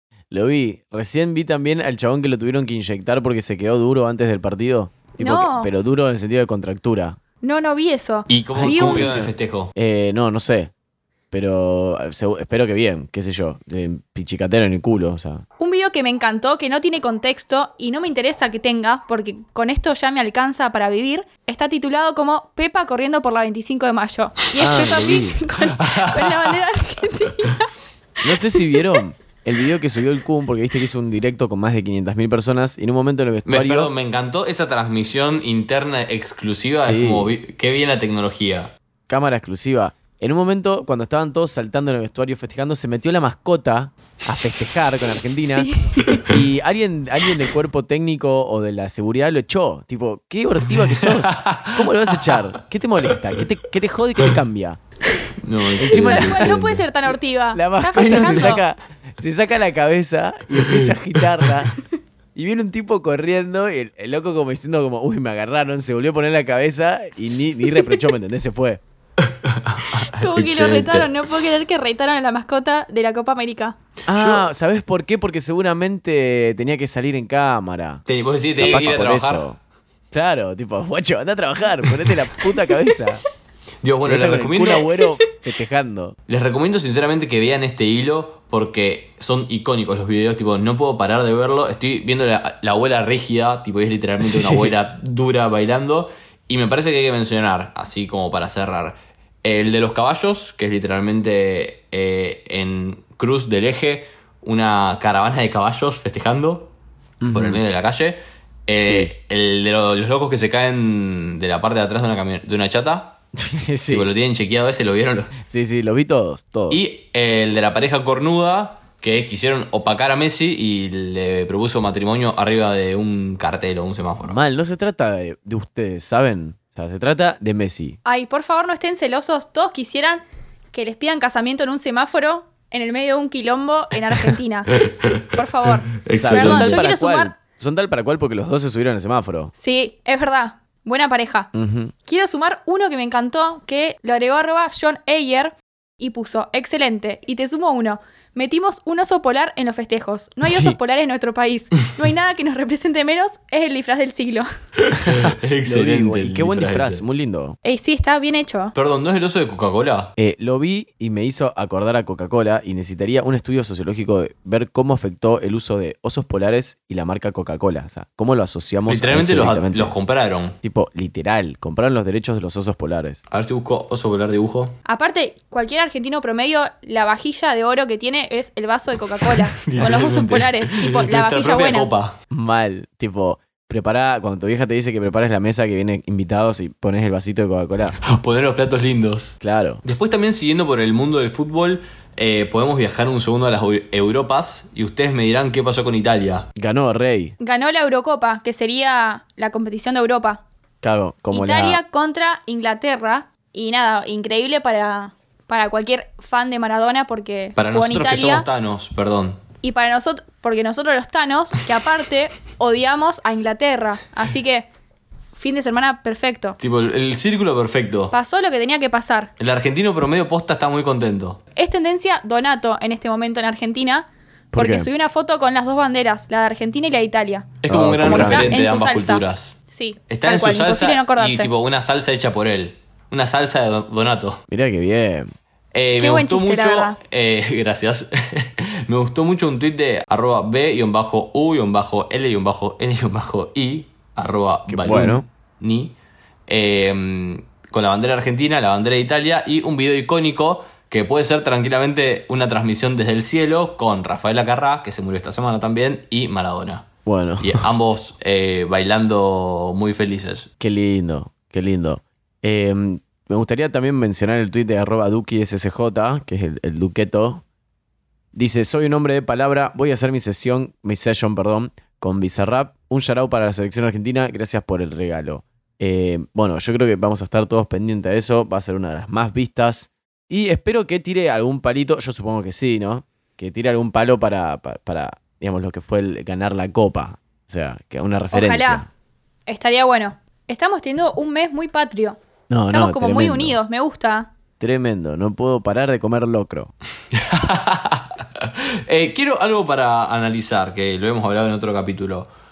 Lo vi. Recién vi también al chabón que lo tuvieron que inyectar porque se quedó duro antes del partido. Tipo No. que- pero duro en el sentido de contractura. No, no vi eso. ¿Y cómo, Vi cómo un- quedó ese festejo? Eh, no, no sé. Pero eh, segu- espero que bien, qué sé yo. Eh, pichicatero en el culo, o sea. Un video que me encantó, que no tiene contexto y no me interesa que tenga, porque con esto ya me alcanza para vivir, está titulado como Pepa corriendo por la 25 de mayo. Y es Ah, Pepa lo vi. Pig con, con la bandera argentina. No sé si vieron el video que subió el Kun, porque viste que hizo un directo con más de 500.000 personas y en un momento en el Me, vestuario... perdón, me encantó esa transmisión interna exclusiva. Sí. Es como, vi- qué bien la tecnología. cámara exclusiva. En un momento, cuando estaban todos saltando en el vestuario festejando, se metió la mascota a festejar con Argentina. Y alguien, alguien del cuerpo técnico o de la seguridad lo echó. Tipo, qué divertida que sos. ¿Cómo lo vas a echar? ¿Qué te molesta? ¿Qué te, qué te jode y qué te cambia? No, Encima la- excelente, Bueno, no excelente. puede ser tan hortiva. La Está mascota se festejando. saca, se saca la cabeza y empieza a agitarla. Y viene un tipo corriendo y el, el loco como diciendo como, uy, me agarraron, se volvió a poner la cabeza y ni, ni reprochó, ¿me entendés? Se fue. Como que lo Excelente. retaron, no puedo creer que retaron a la mascota de la Copa América. Ah, ¿sabés por qué? Porque seguramente tenía que salir en cámara. Te- vos decís, te Capaz ir a que por trabajar. eso. Claro, tipo, guacho, anda a trabajar, ponete la puta cabeza. Dios, bueno, Pero está les con recomiendo, El Kun agüero festejando. les recomiendo sinceramente que vean este hilo porque son icónicos los videos. Tipo, no puedo parar de verlo. Estoy viendo la, la abuela rígida, tipo, es literalmente una Sí. abuela dura bailando. Y me parece que hay que mencionar, así como para cerrar, el de los caballos, que es literalmente eh, en Cruz del Eje, una caravana de caballos festejando por el medio de la calle. Eh, El de lo- los locos que se caen de la parte de atrás de una, camio- de una chata. sí. Tipo, lo tienen chequeado ese, lo vieron. Lo- sí, sí, los vi todos, todos. Y el de la pareja cornuda, que quisieron opacar a Messi y le propuso matrimonio arriba de un cartel o un semáforo. Mal, no se trata de, de ustedes, ¿saben? O sea, se trata de Messi. Ay, por favor, no estén celosos. Todos quisieran que les pidan casamiento en un semáforo en el medio de un quilombo en Argentina. Por favor. O sea, Exacto. Perdón, son tal yo para quiero cual. sumar. Son tal para cual porque los dos se subieron al semáforo. Sí, es verdad. Buena pareja. Ujú. Quiero sumar uno que me encantó, que lo agregó arroba John Ayer y puso, excelente, y te sumo uno. Metimos un oso polar en los festejos. No hay Sí. osos polares en nuestro país. No hay nada que nos represente menos, es el disfraz del siglo. Lo vi, güey. el Qué buen disfraz, ese. muy lindo. Ey, sí, está bien hecho. Perdón, ¿no es el oso de Coca-Cola? Eh, lo vi y me hizo acordar a Coca-Cola y necesitaría un estudio sociológico de ver cómo afectó el uso de osos polares y la marca Coca-Cola. O sea, cómo lo asociamos. a Literalmente eso los, at- directamente. los compraron. Tipo, literal, compraron los derechos de los osos polares. A ver si busco oso polar dibujo. Aparte, cualquier argentino promedio, la vajilla de oro que tiene es el vaso de Coca-Cola. con los osos Literalmente. polares. Tipo, la Nuestra vajilla propia buena. copa. Mal, tipo, prepara, cuando tu vieja te dice que prepares la mesa que viene invitados y pones el vasito de Coca-Cola. Poner los platos lindos. Claro. Después también siguiendo por el mundo del fútbol, eh, podemos viajar un segundo a las Eu- Europas y ustedes me dirán qué pasó con Italia. Ganó Rey. Ganó la Eurocopa, que sería la competición de Europa. Claro, como Italia la. contra Inglaterra. Y nada, increíble para, para cualquier fan de Maradona porque Para jugó en nosotros que Italia. somos tanos, perdón. y para nosotros, porque nosotros los Thanos, que aparte odiamos a Inglaterra. Así que, fin de semana perfecto. Tipo, el, el círculo perfecto. Pasó lo que tenía que pasar. El argentino promedio posta está muy contento. Es tendencia Donato en este momento en Argentina. ¿Por Porque qué? subió una foto con las dos banderas, la de Argentina y la de Italia. Es como Ah, un gran como que está referente en de su ambas salsa. culturas. Sí. Está tal en su cual, imposible salsa no acordarse. y tipo una salsa hecha por él. Una salsa de Don- Donato. Mirá que bien. Eh, Qué me buen gustó chiste, la mucho. verdad. eh, gracias. me gustó mucho un tweet de arroba b-u-l-n-i arroba em, Qué Baluni, bueno. ni, eh, con la bandera argentina, la bandera de Italia y un video icónico que puede ser tranquilamente una transmisión desde el cielo con Rafael Acarrá, que se murió esta semana también, y Maradona. Bueno, Y ambos eh, bailando muy felices. qué lindo, qué lindo. Eh, me gustaría también mencionar el tuit de arroba Duki SSJ, que es el, el Duqueto. Dice, soy un hombre de palabra, voy a hacer mi sesión, mi session, perdón, con Bizarrap. Un yarao para la selección argentina, gracias por el regalo. Eh, bueno, yo creo que vamos a estar todos pendientes de eso, va a ser una de las más vistas. Y espero que tire algún palito, yo supongo que sí, ¿no? Que tire algún palo para, para, para, digamos, lo que fue el ganar la copa. O sea, que una referencia. Ojalá. Estaría bueno. Estamos teniendo un mes muy patrio. No, Estamos no, como muy tremendo. unidos, me gusta. Tremendo, no puedo parar de comer locro. Eh, quiero algo para analizar, que lo hemos hablado en otro capítulo.